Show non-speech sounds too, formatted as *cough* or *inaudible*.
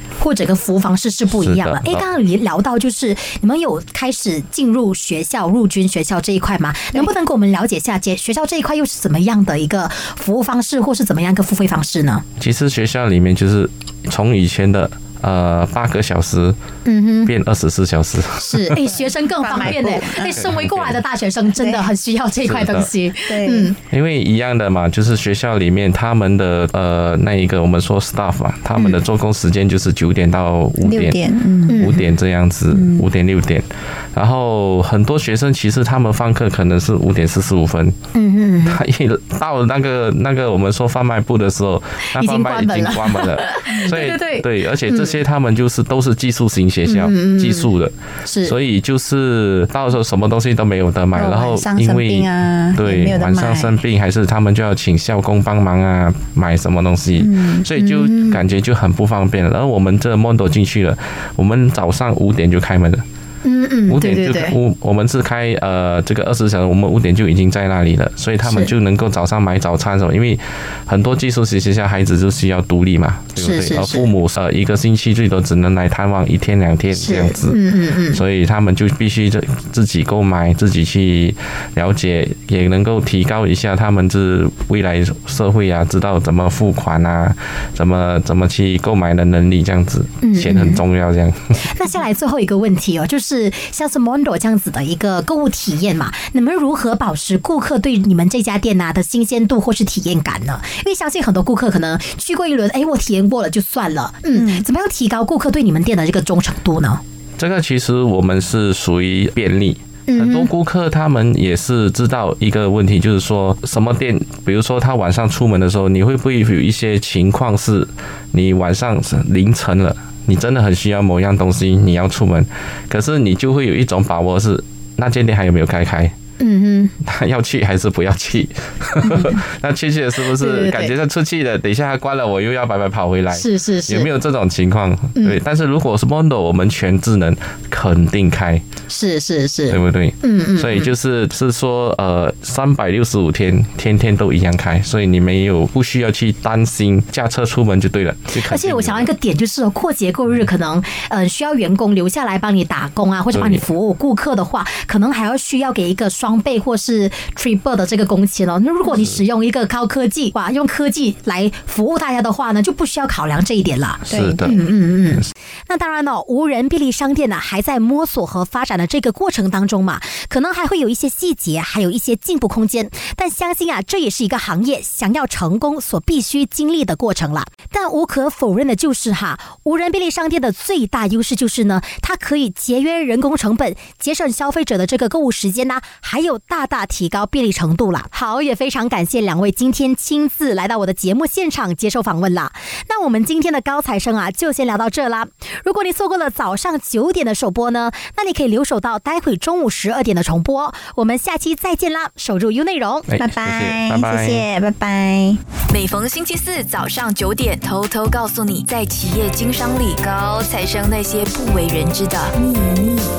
或者跟服务方式是不一样的。哎，刚刚你聊到就是你们有开始进入学校、入军学校这一块吗？能不能给我们了解一下，接学校这一块又是怎么样的一个服务方式，或是怎么样一个付费方式呢？其实学校里面就是从以前的呃八个小时，嗯哼。变二十四小时。是，哎，学生更方便呢。*laughs* 哎，身为过来的大学生，真的很需要这一块东西。对。嗯，因为一样的嘛，就是学校里面他们的呃那一个我们说 staff 嘛，他们的做工时间就是九点到五点，六点，嗯，五点这样子，五点六点。然后很多学生其实他们放课可能是五点四十五分，嗯嗯，他一到了那个那个我们说贩卖部的时候，那已经贩卖已经关门了。关门了，所以 *laughs* 对对对。而且这些他们就是都是技术型学校，寄宿的，是，所以就是到时候什么东西都没有得买，然后因为啊，对晚上生病，还是他们就要请校工帮忙啊，买什么东西，嗯所以就感觉就很不方便。然后我们这 Mondo 进去了，我们早上五点就开门了，嗯嗯，五点就五，我们是开呃这个二十小时，我们五点就已经在那里了，所以他们就能够早上买早餐什么，因为很多寄宿学学校孩子就需要独立嘛，对不对？而是是是。父母呃一个星期最多只能来探望一天两天这样子，嗯嗯嗯，所以他们就必须自自己购买，自己去了解，也能够提高一下他们是未来社会啊，知道怎么付款啊，怎么怎么去购买的能力，这样子，钱很重要，这样。那下来最后一个问题哦，就是像是 Mondo 这样子的一个购物体验嘛，你们如何保持顾客对你们这家店呐、的新鲜度或是体验感呢？因为相信很多顾客可能去过一轮，哎，我体验过了就算了，嗯，怎么样提高顾客对你们店的这个忠诚度呢？这个其实我们是属于便利。很多顾客他们也是知道一个问题，就是说什么店，比如说他晚上出门的时候，你会不会有一些情况是，你晚上凌晨了，你真的很需要某样东西，你要出门，可是你就会有一种把握是那间店还有没有开开，嗯哼他 *laughs* 要去还是不要去？*laughs* 那去去了是不是感觉他出去了？等一下他关了，我又要白白跑回来，？是是是，有没有这种情况？对，但是如果是 Mondo，我们全智能肯定开，是是是，对不对？嗯嗯，所以就是是说，呃，三百六十五天，天天都一样开，所以你没有不需要去担心驾车出门就对了。而且我想要一个点，就是哦过节过日可能呃需要员工留下来帮你打工啊，或者帮你服务顾客的话，可能还要需要给一个双倍或是 triple 的这个工钱哦。那如果你使用一个高科技哇，用科技来服务大家的话呢，就不需要考量这一点了。是的，嗯嗯嗯。那当然哦，无人便利商店呢还在摸索和发展的这个过程当中嘛，可能还会有一些细节，还有一些进步空间。但相信啊，这也是一个行业想要成功所必须经历的过程了。但无可否认的就是哈，无人便利商店的最大优势就是呢，它可以节约人工成本，节省消费者的这个购物时间呐、还有大大提高便利程度啦。好，也非常感谢两位今天亲自来到我的节目现场接受访问啦。那我们今天的高材生啊，就先聊到这啦。如果你错过了早上九点的首播呢，那你可以留守到待会中午十二点的重播。我们下期再见啦，守住 U 内容。哎拜谢谢拜，拜拜，谢谢，拜拜。每逢星期四早上九点，偷偷告诉你，在企业经商里，高材生那些不为人知的秘密。